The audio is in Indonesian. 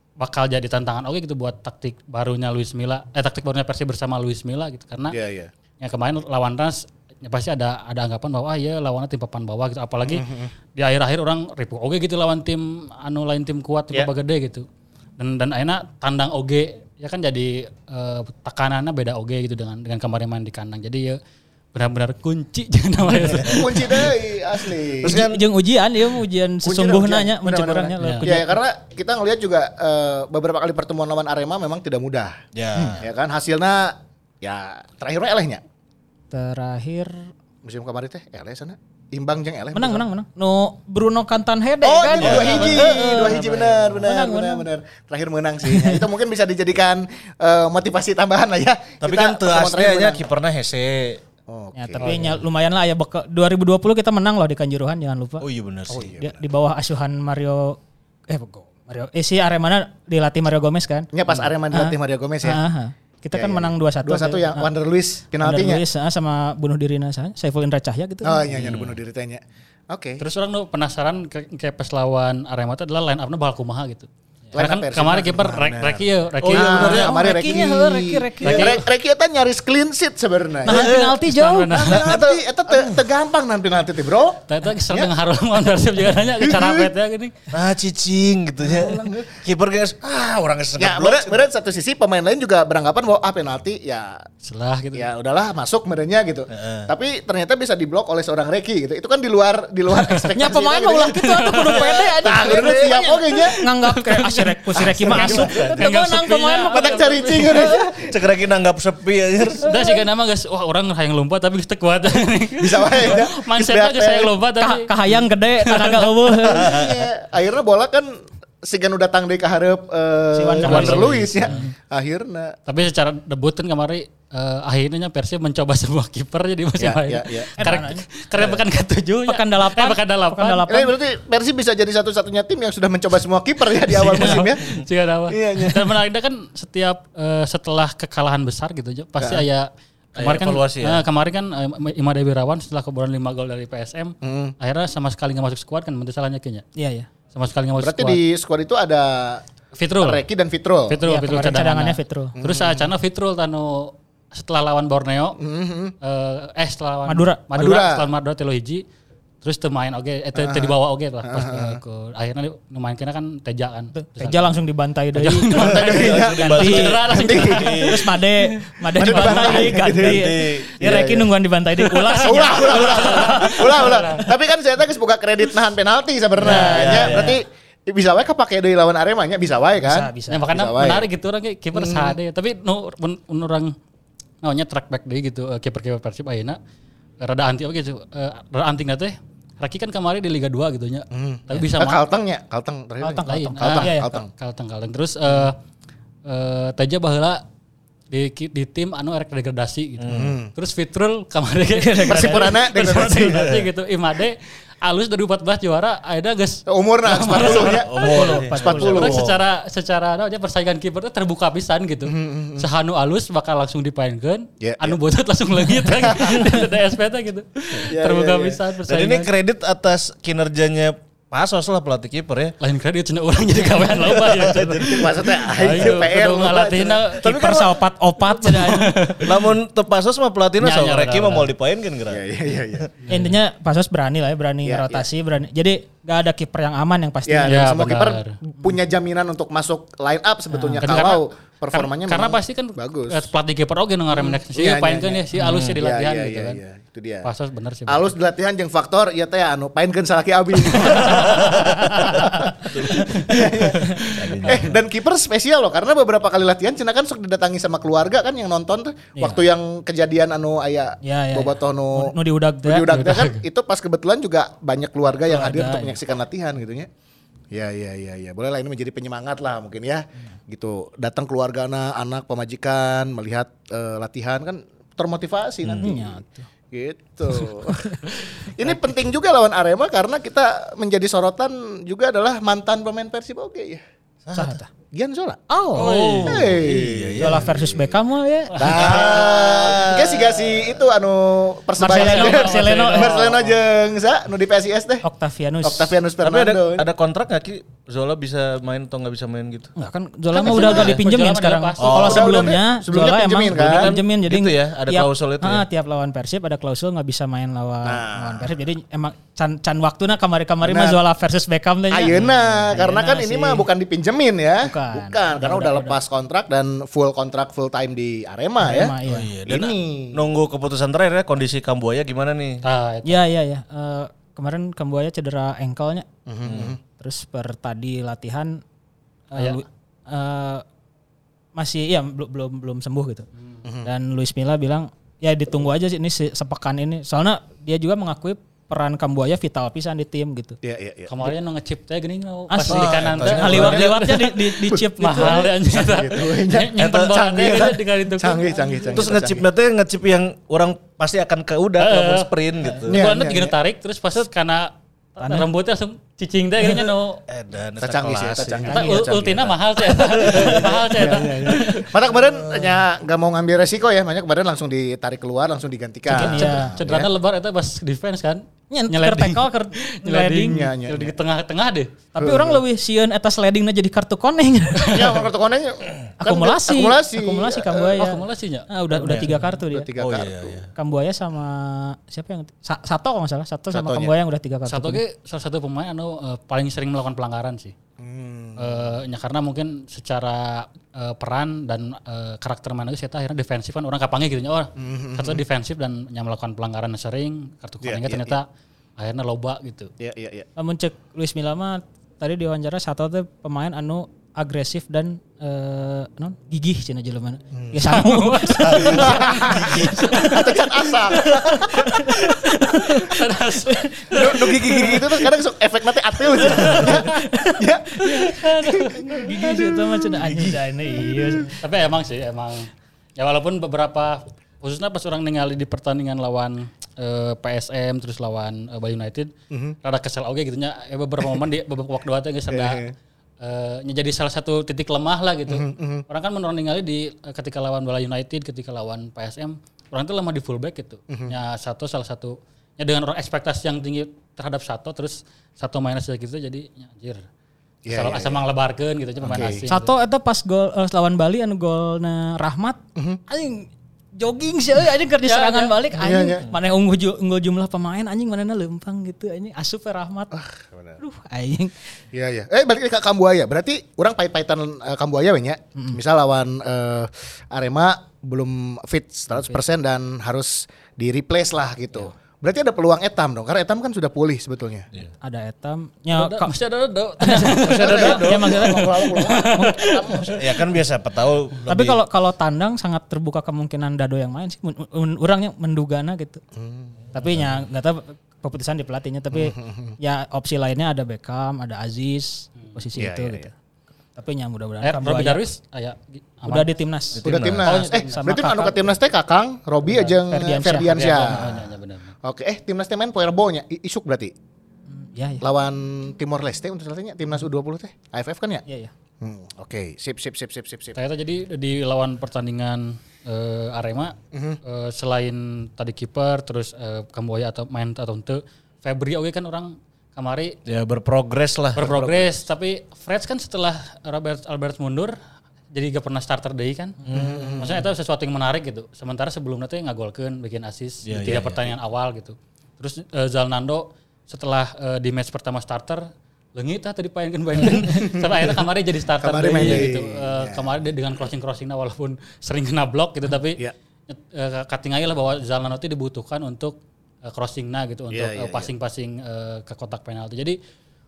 bakal jadi tantangan oke gitu buat taktik barunya Luis Milla, eh taktik barunya Persib bersama Luis Milla gitu karena Iya, iya. yang kemarin lawan Rans ya pasti ada ada anggapan bahwa ah, ya lawannya tim papan bawah gitu apalagi di akhir-akhir orang ribu oge gitu lawan tim anu lain tim kuat tim yeah. gede gitu dan dan akhirnya tandang oge ya kan jadi eh, tekanannya beda oge gitu dengan dengan kemarin main di kandang jadi ya benar-benar kunci jangan namanya Kunci deh asli. Terus kan Jeung ujian ya ujian sesungguhnya ujian. nya lo. Ya, ya, karena kita ngelihat juga eh, beberapa kali pertemuan lawan Arema memang tidak mudah. ya. Ya kan hasilnya ya terakhirnya elehnya. Terakhir Musim kemarin teh eleh sana. Imbang jeung eleh. menang menang menang. No Bruno Cantanhede Oh, kan. dua hiji, dua hiji benar, benar, Menang, benar, menang. benar. Terakhir menang sih. Ya, itu mungkin bisa dijadikan eh, motivasi tambahan lah ya. Tapi Kita kan teu pertemuan terakhir aslinya menang. kipernya hese. Oke. Ya, tapi nya lumayan lah ya beka- 2020 kita menang loh di Kanjuruhan jangan lupa. Oh iya benar sih. Dia di bawah asuhan Mario eh go- Mario eh si Aremana dilatih Mario Gomez kan. Nya pas Arema dilatih Mario Gomez ya. Ah, ah. Kita Ya, kan ya, menang ya. 2-1. 2-1 yang Ah. Wander Luis Wander penaltinya. Luis, ah, sama bunuh diri saya Saiful Indra Cahya gitu. Oh iya, yang bunuh diri tanya. Oke. terus orang tuh penasaran ke- kayak pas lawan Arema itu adalah line up-nya bakal kumaha gitu line kan kemarin kiper? Rek- Reki ya, Reki. Oh iya ya. ya, kemarin Reki. Rekinya, heuh, Reki, Reki. Reki Reki eta nyaris clean sheet sebenarnya. Nah, penalti jauh. Eta eta teu- teu gampang nan penalti teh, Bro. Tadi tadi sering harus lawan Persib juga nanya ke carapet ya gini. Ah cicing gitu ya. Kiper guys, ah orang geus Ya, meren satu sisi pemain lain juga beranggapan bahwa ah penalti ya Selah gitu. ya udahlah masuk merennya gitu. Tapi ternyata bisa diblok oleh seorang Reki gitu. Itu kan di luar di luar ekspektasi. Nya pemain kita mah gitu. ulah gitu atuh kudu pede aja. Nah, kudu siap oge nya. Nganggap kayak si Reki mah asup. Menang sepinya. pemain mah Patak cari cing gitu. Cek Reki nanggap sepi aja. Udah sih kan nama guys, wah orang hayang lompat tapi geus teu kuat. Bisa wae ya. Mindsetnya geus hayang lompat tapi kahayang gede tenaga eueuh. Iya, akhirnya bola kan sigan udah datang dari kaharep eh, Si Wander. Luiz ya. Akhirnya tapi secara debut kan kemarin eh, akhirnya Persib mencoba semua kiper jadi musim Ya, lain. ya, ya. Karena karena pekan ke-7 nya. Pekan delapan. Eh, pekan delapan. Pekan delapan. ini berarti Persib bisa jadi satu-satunya tim yang sudah mencoba semua kiper ya di awal musim ya. Jika ada apa. Iya, iya. Dan menariknya kan setiap eh, setelah kekalahan besar gitu aja pasti ada kemarin kan evaluasi ya. eh, kemarin kan eh, Imade Wirawan setelah kebobolan 5 gol dari PSM akhirnya sama sekali nggak masuk skuad kan nanti salahnya kayaknya Iya iya. sama sekali nggak masuk Berarti skuad di squad itu ada Fitrul Reki dan Fitrul. Fitrul Iya, Fitrul cadangannya cadangannya Fitrul. terus acana Fitrul tanu setelah lawan Borneo eh, eh setelah lawan Madura. Madura, Madura. setelah Madura telo hiji terus teu main oke eh teu teu dibawa oke lah pas ke, ke- akhirnya nu main kena kan Teja kan Terus Teja langsung dibantai deui. Bantai deui, ya. Ganti. Cedera langsung cedera. Terus Made, Made dibantai dibantai, deui ganti. Ya Reki nungguan dibantai deui ulah sih. Ulah, ulah, ulah. Ulah, ulah. Tapi kan saya geus buka kredit nahan penalti sebenarnya. Ya, berarti bisa wae kepake deui lawan Arema nya bisa wae kan? Bisa, bisa. Ya makanya Bisa menarik gitu orang kayak kiper sade tapi nu mun orang namanya track back deh gitu eh, kiper-kiper Persib ayeuna rada anti oke gitu. Eh, rada anti teh Raki kan kemarin di Liga 2 gitu nya. Tapi bisa Ah, ma- Kalteng ya, Kalteng terakhir. Kalteng, lain. Kalteng, Kalteng, Ah, iya, iya. Kalteng. Kalteng Kalteng. Terus eh eh Teja baheula di di tim anu erek degradasi gitu. Terus Fitrul kemarin Persipurana degradasi. degradasi gitu. Imade alus 2014 juara akhirnya guys Umurna 40 ya. Umur. 40. Orang secara secara apa aja persaingan kiper itu terbuka pisan gitu. Sehanu alus bakal langsung dipainkan, Ya, anu botot langsung lagi kan. Di SPT gitu. Ya, terbuka ya, ya. pisan Dan persaingan. ini kredit atas kinerjanya Pasos lah pelatih kiper ya. lain kredit cenah orang jadi kawean loba ya. Maksudnya Ayo, PR ngalatihna Kiper saopat-opat cenah. Namun te Pasos mah pelatihnya Ya, sok ya, Reki mah mau dipainkan gerak. Iya iya iya iya. Intinya Pasos berani lah ya, berani Iya, rotasi, berani. Jadi gak ada kiper yang aman yang pasti. Ya, Ya, dan semua kiper punya jaminan untuk masuk line up sebetulnya Kan kalau performanya karena pasti kan bagus. eh, pelatih kiper oge nu ngaremenek sih Iya, pain iya, kan iya. ya si alus di Iya, latihan iya, gitu iya, kan. Iya, itu dia. Pasos bener sih. Alus di latihan jeung faktor ya teh anu painkeun salaki abi. eh dan kiper spesial loh karena beberapa kali latihan cenah kan sok didatangi sama keluarga kan yang nonton tuh waktu yang kejadian anu aya Iya, iya, bobotoh nu Nu diudag teh. diudag kan itu pas kebetulan juga banyak keluarga yang hadir untuk iya. menyaksikan latihan gitu ya. Ya ya ya ya boleh lah ini menjadi penyemangat lah mungkin ya gitu datang keluarga anak anak pemajikan melihat eh, latihan kan termotivasi nanti gitu. Ini penting juga lawan Arema karena kita menjadi sorotan juga adalah mantan pemain Persib oke ya Saha tah? Gian Zola Oh. hey Zola versus Beckham mah ya. Nah, gak sih itu anu persebaya Marcelino, Marcelino. Marcelino jeung sa nu di PSIS teh. Octavianus. Octavianus Tapi ada Fernando. ada kontrak nggak Ki? Zola bisa main atau nggak bisa main gitu? Enggak kan Zola mah udah gak dipinjemin sekarang. kalau Oh, udah, sebelumnya sebelumnya Zola pinjemin emang kan? pinjemin jadi Gitu ya, ada klausul itu ya? ah, tiap lawan Persib ada klausul nggak bisa main lawan Nah. lawan Persib. Jadi emang can can waktuna kamari-kamari mah Benar. Zola versus Beckham teh nya. Ayeuna karena kan ini mah bukan dipinjemin ya. Bukan. Karena Udah, udah, udah, lepas kontrak dan full kontrak full time di Arema, Arema, ya. iya. Dan Ini nunggu keputusan terakhir ya kondisi Kambuaya gimana nih? Nah, itu. Iya iya iya. Eh, kemarin Kambuaya cedera ankle-nya. Mhm, Terus per tadi latihan eh, Aya. Lu- eh, masih ya belum belum belum sembuh gitu. Mhm. Dan Luis Milla bilang ya ditunggu aja sih ini se- sepekan ini. Soalnya dia juga mengakui peran Kambuaya vital pisan di tim gitu. Iya iya iya. Kemarin nu ngechip teh gini nu pas Asli. di kanan teh. Liwat-liwatnya di, di, di chip gitu. mahal deh anjing eta. Nyimpen bola Canggih, teh di kali itu. Canggih canggih canggih. Terus ngechip nanti ngechip yang orang pasti akan ke udah mau sprint gitu. Iya, Bola iya, tiga iya. tarik terus pas karena rambutnya langsung cicing teh kayaknya nu Eh dan Eta canggih sih, eta canggih. Eta Canggih, ul- canggih, ultina eta. mahal sih eta. Mahal sih eta. Mata kemarin hanya nggak mau ngambil resiko ya, makanya kemarin langsung ditarik keluar, langsung digantikan. Iya. Cederanya lebar eta pas defense kan. Nya keur Nyeleding. tackle sliding. Nya, nya, Di tengah-tengah deh. Tapi orang lebih sieun eta slidingna jadi kartu koneng. Ya, kartu konenya kan akumulasi. akumulasi. Akumulasi Kambuaya. Akumulasinya. Ah, udah udah tiga kartu dia. Udah tiga Oh kartu. iya iya. Kambuaya sama siapa yang Sa- Sato kalau nggak salah Sato sama. Kambuaya yang udah tiga kartu. Satu ge salah satu pemain anu eh, paling sering melakukan pelanggaran sih. Eh, ya karena mungkin secara eh, peran dan eh, karakter mana saya akhirnya defensif kan orang kapangi gitu oh satu defensif dan yang melakukan pelanggaran sering kartu Iya, kuningnya iya, ternyata akhirnya loba gitu. Iya, iya, iya. Namun cek Luis Milla mah tadi di wawancara Sato teh pemain anu agresif dan eh non gigih cenah jelema. Ya sangu. Atau can asa. Nu nu gigi-gigi itu tuh kadang sok efek nanti atil sih. Ya. gigih itu mah cenah anjing cenah iya. Tapi emang sih emang ya walaupun beberapa khususnya pas orang ningali di pertandingan lawan eh, PSM terus lawan eh, Bali United rada kesel oke gitu nya eh, beberapa momen di beberapa waktu itu geus eh, nya jadi salah satu titik lemah lah gitu. Orang kan menurut ningali di eh, ketika lawan Bali United, ketika lawan PSM, orang itu lemah di fullback gitu. Ya satu salah satu ya dengan orang ekspektasi yang tinggi terhadap satu terus satu minus gitu jadi ya, anjir. Iya, Asal iya, asal manglebarkeun gitu aja pemain asing. Sato eta pas gol eh, lawan Bali anu golna Rahmat anjing jogging sih euy anjing keur di serangan balik anjing mana unggul ju- unggul jumlah pemain anjing mana lempang gitu anjing asup Rahmat. Aduh anjing. Iya, iya. Eh balik ke Kambuaya. Berarti orang pahit-pahitan eh, Kambuaya we nya. Misal lawan eh, Arema belum fit 100% dan harus di replace lah gitu. Berarti ada peluang Etam dong. Karena Etam kan sudah pulih sebetulnya. Ada etam. Ya Ada- masih ada ada. ya maksudnya Ya kan biasa petau Tapi kalau kalau tandang sangat terbuka kemungkinan Dado yang main sih. Orangnya mendugana gitu. Tapi ya nggak tahu keputusan di pelatihnya. Tapi ya opsi lainnya ada Beckham, ada Aziz posisi Iya, itu iya, gitu. Tapi ya mudah-mudahan Eh, Robi Darwis aya udah di timnas. Udah timnas. Eh, sama berarti anu ke timnas teh Kakang, Robi aja Ferdiansyah. Ferdiansyah. Iya, iya. Oke, eh timnas teh main poe Rebo nya. Isuk berarti. Ya ya. Lawan Timor Leste untuk salahnya timnas U20 teh. AFF kan ya? Iya ya. Hmm, oke, sip sip sip sip sip sip. Ternyata jadi di lawan pertandingan eh, Arema eh, selain tadi kiper terus eh, Kamboya atau main atau ente Febri oke kan orang kamari ya berprogres lah. berprogres tapi Freds kan setelah Robert Albert mundur jadi gak pernah starter deh kan. Maksudnya itu sesuatu yang menarik gitu. Sementara sebelumnya tuh ngagolkeun bikin assist Iya, di tiga pertandingan awal gitu. Terus eh, Zalnando setelah eh, di match pertama starter leungit tah tadi paenkeun paenkeun sampai akhirnya kamari jadi starter Kamari deui main gitu. Eh, Kemarin dia dengan crossing crossingnya walaupun sering kena blok gitu tapi Iya. eh, katingai lah bahwa Zalnando itu dibutuhkan untuk eh, crossingnya gitu untuk Iya, iya, eh, passing-passing eh, ke kotak penalti. Jadi